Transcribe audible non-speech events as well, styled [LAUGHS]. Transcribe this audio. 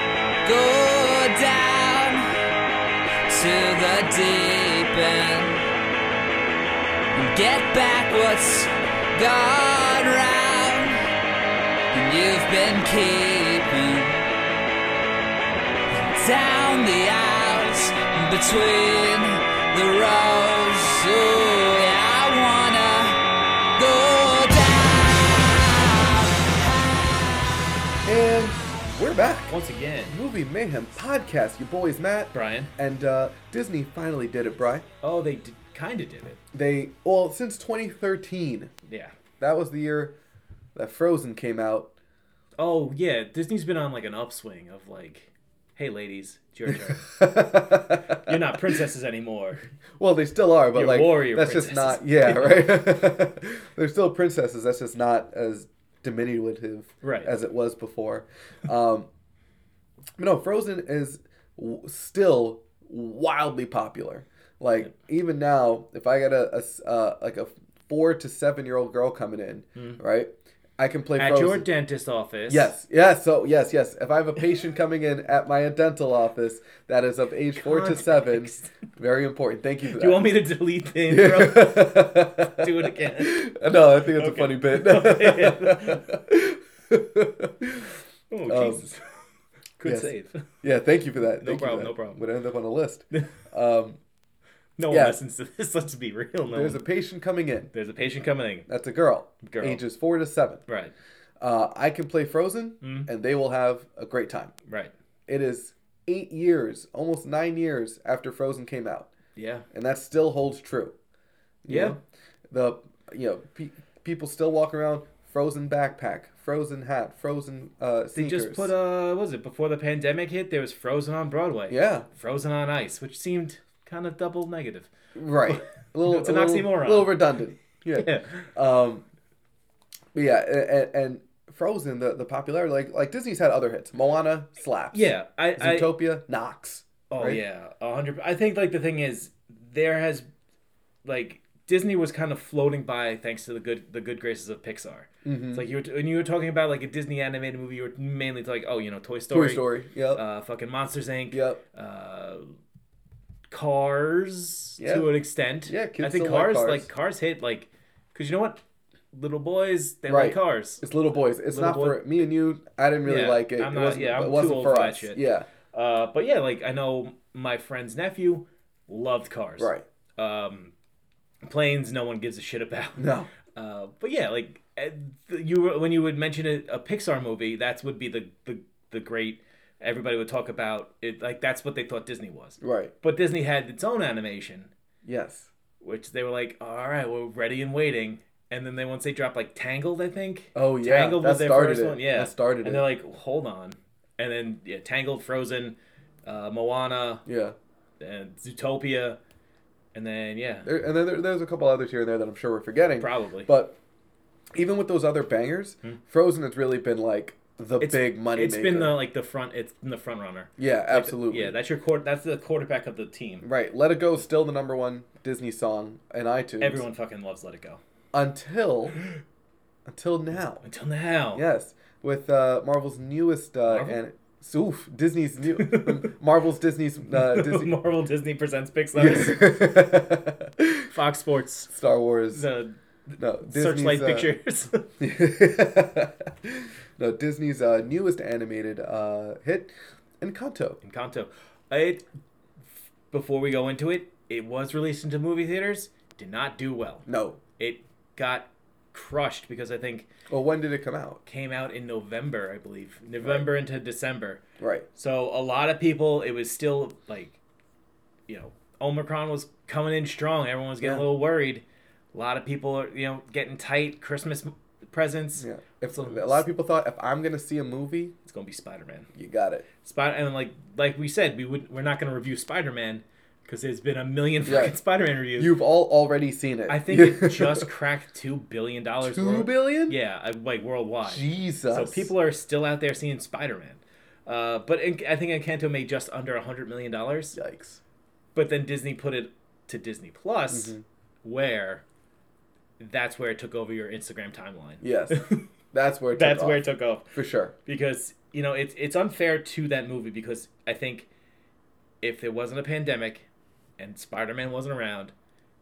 go down to the deep end and get back what's gone round and you've been keeping down the aisles and between the rows. Ooh, yeah, I wanna go down. And we're back. Once again, Movie Mayhem Podcast. Your boys, Matt. Brian. And uh, Disney finally did it, Bry. Oh, they did, kind of did it. They, well, since 2013, Yeah. that was the year that Frozen came out. [LAUGHS] Oh, yeah. Disney's been on like an upswing of like, hey, ladies, it's your turn. You're not princesses anymore. Well, they still are, but You're like warrior that's just not. [LAUGHS] Yeah, right. [LAUGHS] They're still princesses. That's just not as diminutive Right. as it was before. Um, but no, Frozen is w- still wildly popular. Like even now, if I got a, a s- uh, like a four to seven year old girl coming in, right, I can play Mm-hmm. At Frozen. your dentist office. Yes, yes, so yes, yes. If I have a patient coming in at my dental office that is of age four to seven, Context. very important. Thank you for that. Do you want me to delete the intro? Do it again. [LAUGHS] No, I think it's a Okay. funny [LAUGHS] bit. oh, Jesus. Good Um, yes. save. [LAUGHS] yeah, thank you for that. Thank you for problem, that. no problem. Would end up on a [LAUGHS] list. No one Yeah. listens to this. [LAUGHS] Let's be real. No There's a one- patient coming in. There's a patient coming in. That's a girl, Girl. ages four to seven. Right. Uh, I can play Frozen, Mm-hmm. and they will have a great time. Right. It is eight years, almost nine years after Frozen came out, Yeah. and that still holds true. You Yeah. know? the you know pe- people still walk around Frozen backpack, Frozen hat, Frozen uh, They sneakers. just put uh, what was it before the pandemic hit? There was Frozen on Broadway. yeah. Frozen on Ice, which seemed kind of double negative. Right. A little, [LAUGHS] It's an a little, oxymoron. A little redundant. Yeah. Yeah. Um. but yeah, and, and Frozen, the the popularity, like like Disney's had other hits. Moana slaps. Yeah. I. I Zootopia knocks. oh right? yeah. A hundred. I think like the thing is there has, like Disney was kind of floating by thanks to the good the good graces of Pixar. Mm-hmm. It's like you were t- when you were talking about like a Disney animated movie, you were mainly like oh you know Toy Story, Toy Story. Yep. uh, fucking Monsters Inc. yep. uh, Cars Yeah. to an extent. Yeah, kids I think still like cars, Cars. like cars hit like because you know what, little boys they Right. like cars. It's little boys. It's Little not for me and you. I didn't really Yeah, like it. I'm it not- wasn't, yeah, I'm it too wasn't old for for that us. shit. Yeah. Uh, but yeah, like I know my friend's nephew loved cars. Right. Um, planes, no one gives a shit about. No. [LAUGHS] Uh, but yeah, like eh, th- you were, when you would mention a, a Pixar movie, that would be the, the the great. Everybody would talk about it. Like that's what they thought Disney was. Right. But Disney had its own animation, Yes. which they were like, all right, we're ready and waiting. And then they once they dropped like Tangled, I think. Oh, yeah, that started it. Yeah, That started And it. they're like, hold on. And then yeah, Tangled, Frozen, uh, Moana, Yeah. and Zootopia, and then yeah, There, and then there, there's a couple others here and there that I'm sure we're forgetting. probably. Hmm. But even with those other bangers, Frozen has really been like the big money It's maker. been the like the front. It's been the front runner. yeah, absolutely. Yeah, that's your court. That's the quarterback of the team. right. Let It Go is still the number one Disney song in iTunes. Everyone fucking loves Let It Go. until until now. Until now. [LAUGHS] Yes, with uh, Marvel's newest uh, Marvel? and oof, Disney's [LAUGHS] new Marvel's Disney's uh, Disney. Marvel Disney presents Pixar, Yeah. [LAUGHS] Fox Sports, [LAUGHS] Star Wars. the no, Disney's, Searchlight uh, [LAUGHS] Pictures. no, Disney's uh, newest animated uh, hit, Encanto. Encanto. It before we go into it, it was released into movie theaters. Did not do well. No. It got crushed because I think Well, when did it come out? came out in November, I believe, November into December. Right. So a lot of people, it was still like, you know, Omicron was coming in strong. Everyone was getting Yeah. a little worried. A lot of people are, you know, getting tight Christmas m- presents. Yeah. If, So- a lot of people thought if I'm gonna see a movie, It's gonna be Spider Man. you got it. Spider and like like we said, we would we're not gonna review Spider Man because there's been a million Yeah. fucking Spider Man reviews. You've all already seen it. [LAUGHS] I think it just cracked two billion dollars. two billion. Yeah, I- like worldwide. Jesus. So people are still out there seeing Spider Man. Uh, but in, I think Encanto made just under a hundred million dollars. Yikes. But then Disney put it to Disney Mm-hmm. [LAUGHS] Plus, where that's where it took over your Instagram timeline. Yes. That's where it took That's where it off, took off for sure. because you know it's it's unfair to that movie because I think if there wasn't a pandemic and Spider Man wasn't around,